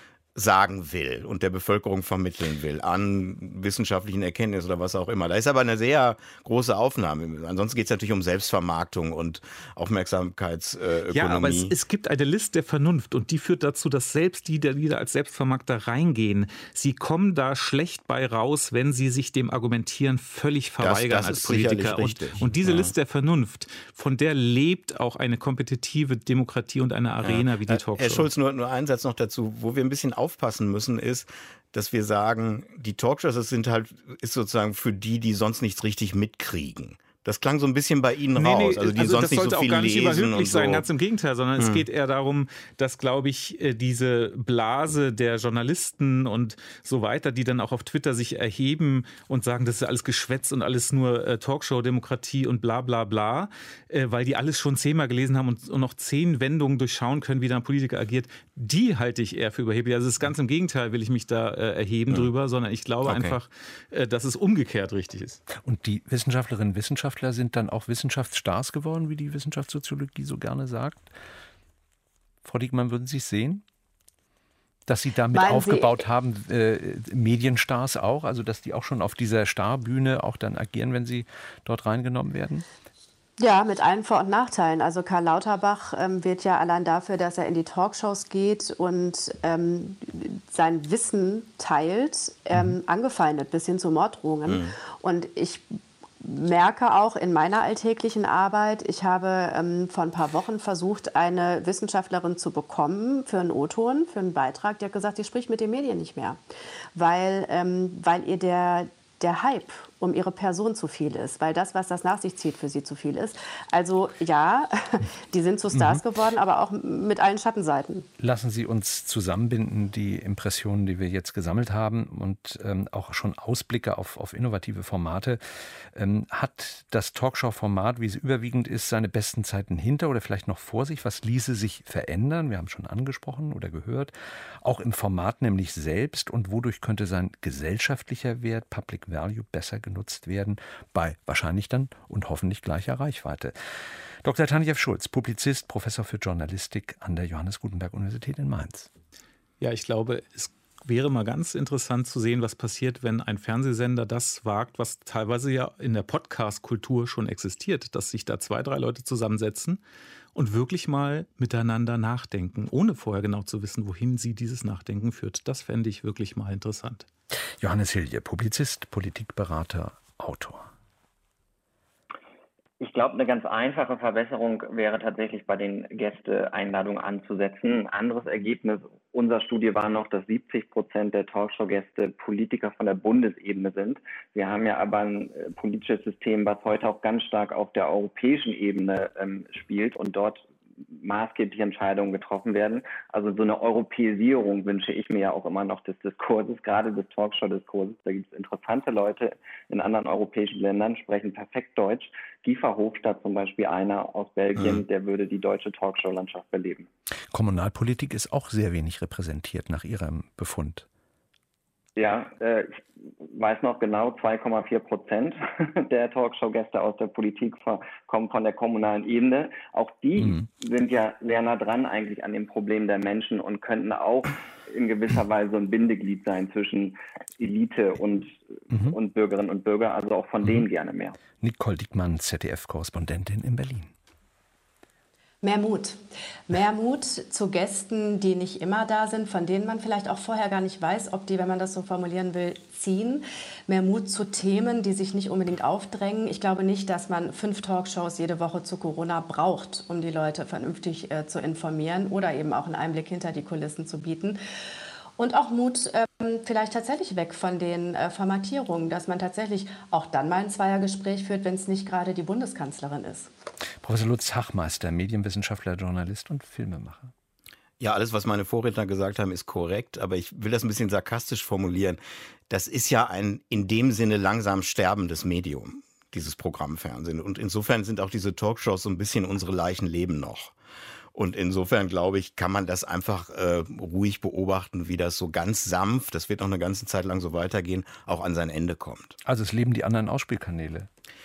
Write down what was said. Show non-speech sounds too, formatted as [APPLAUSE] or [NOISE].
sagen will und der Bevölkerung vermitteln will an wissenschaftlichen Erkenntnissen oder was auch immer. Da ist aber eine sehr große Aufnahme. Ansonsten geht es natürlich um Selbstvermarktung und Aufmerksamkeitsökonomie. Ja, aber es, es, gibt eine List der Vernunft und die führt dazu, dass selbst die, die da als Selbstvermarkter reingehen, sie kommen da schlecht bei raus, wenn sie sich dem Argumentieren völlig verweigern das, das als Politiker. Und, und, diese ja. List der Vernunft, von der lebt auch eine kompetitive Demokratie und eine Arena ja. wie die Talkshow. Herr Schulz, nur, nur ein Satz noch dazu, wo wir ein bisschen aufpassen müssen, ist, dass wir sagen, die Talkshows sind halt, ist sozusagen für die, die sonst nichts richtig mitkriegen. Das klang so ein bisschen bei Ihnen nee, raus. Also, die also sonst das sollte nicht so viel auch gar nicht überhöhlich sein, so. ganz im Gegenteil, sondern hm. es geht eher darum, dass, glaube ich, äh, diese Blase der Journalisten und so weiter, die dann auch auf Twitter sich erheben und sagen, das ist alles Geschwätz und alles nur äh, Talkshow-Demokratie und bla bla bla, äh, weil die alles schon zehnmal gelesen haben und, noch zehn Wendungen durchschauen können, wie da ein Politiker agiert, die halte ich eher für überheblich. Also es ist ganz im Gegenteil, will ich mich da erheben hm. drüber, sondern ich glaube okay. einfach, dass es umgekehrt richtig ist. Und die Wissenschaftlerinnen und Wissenschaftler Wissenschaftler sind dann auch Wissenschaftsstars geworden, wie die Wissenschaftssoziologie so gerne sagt. Frau Diekmann, würden Sie es sehen? Dass Sie damit Meinen aufgebaut Sie, haben, äh, Medienstars auch, also dass die auch schon auf dieser Starbühne auch dann agieren, wenn sie dort reingenommen werden? Ja, mit allen Vor- und Nachteilen. Also Karl Lauterbach ähm, wird ja allein dafür, dass er in die Talkshows geht und ähm, sein Wissen teilt, ähm, mhm. angefeindet bis hin zu Morddrohungen. Mhm. Und ich merke auch in meiner alltäglichen Arbeit, ich habe ähm, vor ein paar Wochen versucht, eine Wissenschaftlerin zu bekommen für einen O-Ton, für einen Beitrag. Die hat gesagt, sie spricht mit den Medien nicht mehr, weil, ähm, weil ihr der, der Hype um ihre Person zu viel ist, weil das, was das nach sich zieht, für sie zu viel ist. Also ja, [LAUGHS] die sind zu Stars mhm. geworden, aber auch mit allen Schattenseiten. Lassen Sie uns zusammenbinden, die Impressionen, die wir jetzt gesammelt haben und ähm, auch schon Ausblicke auf, auf innovative Formate. Ähm, hat das Talkshow-Format, wie es überwiegend ist, seine besten Zeiten hinter oder vielleicht noch vor sich? Was ließe sich verändern? Wir haben schon angesprochen oder gehört. Auch im Format nämlich selbst und wodurch könnte sein gesellschaftlicher Wert, Public Value, besser genutzt werden, bei wahrscheinlich dann und hoffentlich gleicher Reichweite. Dr. Tanjev Schulz, Publizist, Professor für Journalistik an der Johannes Gutenberg Universität in Mainz. Ja, ich glaube, es wäre mal ganz interessant zu sehen, was passiert, wenn ein Fernsehsender das wagt, was teilweise ja in der Podcast-Kultur schon existiert, dass sich da zwei, drei Leute zusammensetzen und wirklich mal miteinander nachdenken, ohne vorher genau zu wissen, wohin sie dieses Nachdenken führt. Das fände ich wirklich mal interessant. Johannes Hilje, Publizist, Politikberater, Autor. Ich glaube, eine ganz einfache Verbesserung wäre tatsächlich bei den Gästeeinladungen anzusetzen. Ein anderes Ergebnis unserer Studie war noch, dass 70 Prozent der Talkshow-Gäste Politiker von der Bundesebene sind. Wir haben ja aber ein äh, politisches System, was heute auch ganz stark auf der europäischen Ebene ähm, spielt und dort maßgebliche Entscheidungen getroffen werden. Also so eine Europäisierung wünsche ich mir ja auch immer noch des Diskurses, gerade des Talkshow-Diskurses. Da gibt es interessante Leute in anderen europäischen Ländern, sprechen perfekt Deutsch. Giefer Hofstadt zum Beispiel, einer aus Belgien, mhm. der würde die deutsche Talkshow-Landschaft beleben. Kommunalpolitik ist auch sehr wenig repräsentiert nach Ihrem Befund. Ja, äh, ich weiß noch genau, 2,4 Prozent [LAUGHS] der Talkshow-Gäste aus der Politik kommen von der kommunalen Ebene. Auch die mhm. sind ja sehr nah dran eigentlich an dem Problem der Menschen und könnten auch in gewisser Weise ein Bindeglied sein zwischen Elite und, mhm. und Bürgerinnen und Bürger. Also auch von mhm. denen gerne mehr. Nicole Diekmann, ZDF-Korrespondentin in Berlin. Mehr Mut. Mehr Mut zu Gästen, die nicht immer da sind, von denen man vielleicht auch vorher gar nicht weiß, ob die, wenn man das so formulieren will, ziehen. Mehr Mut zu Themen, die sich nicht unbedingt aufdrängen. Ich glaube nicht, dass man fünf Talkshows jede Woche zu Corona braucht, um die Leute vernünftig äh, zu informieren oder eben auch einen Einblick hinter die Kulissen zu bieten. Und auch Mut ähm, vielleicht tatsächlich weg von den äh, Formatierungen, dass man tatsächlich auch dann mal ein Zweiergespräch führt, wenn es nicht gerade die Bundeskanzlerin ist. Professor Lutz Hachmeister, Medienwissenschaftler, Journalist und Filmemacher. Ja, alles, was meine Vorredner gesagt haben, ist korrekt, aber ich will das ein bisschen sarkastisch formulieren. Das ist ja ein in dem Sinne langsam sterbendes Medium, dieses Programmfernsehen. Und insofern sind auch diese Talkshows so ein bisschen unsere Leichen leben noch. Und insofern glaube ich, kann man das einfach äh, ruhig beobachten, wie das so ganz sanft, das wird noch eine ganze Zeit lang so weitergehen, auch an sein Ende kommt. Also es leben die anderen Ausspielkanäle.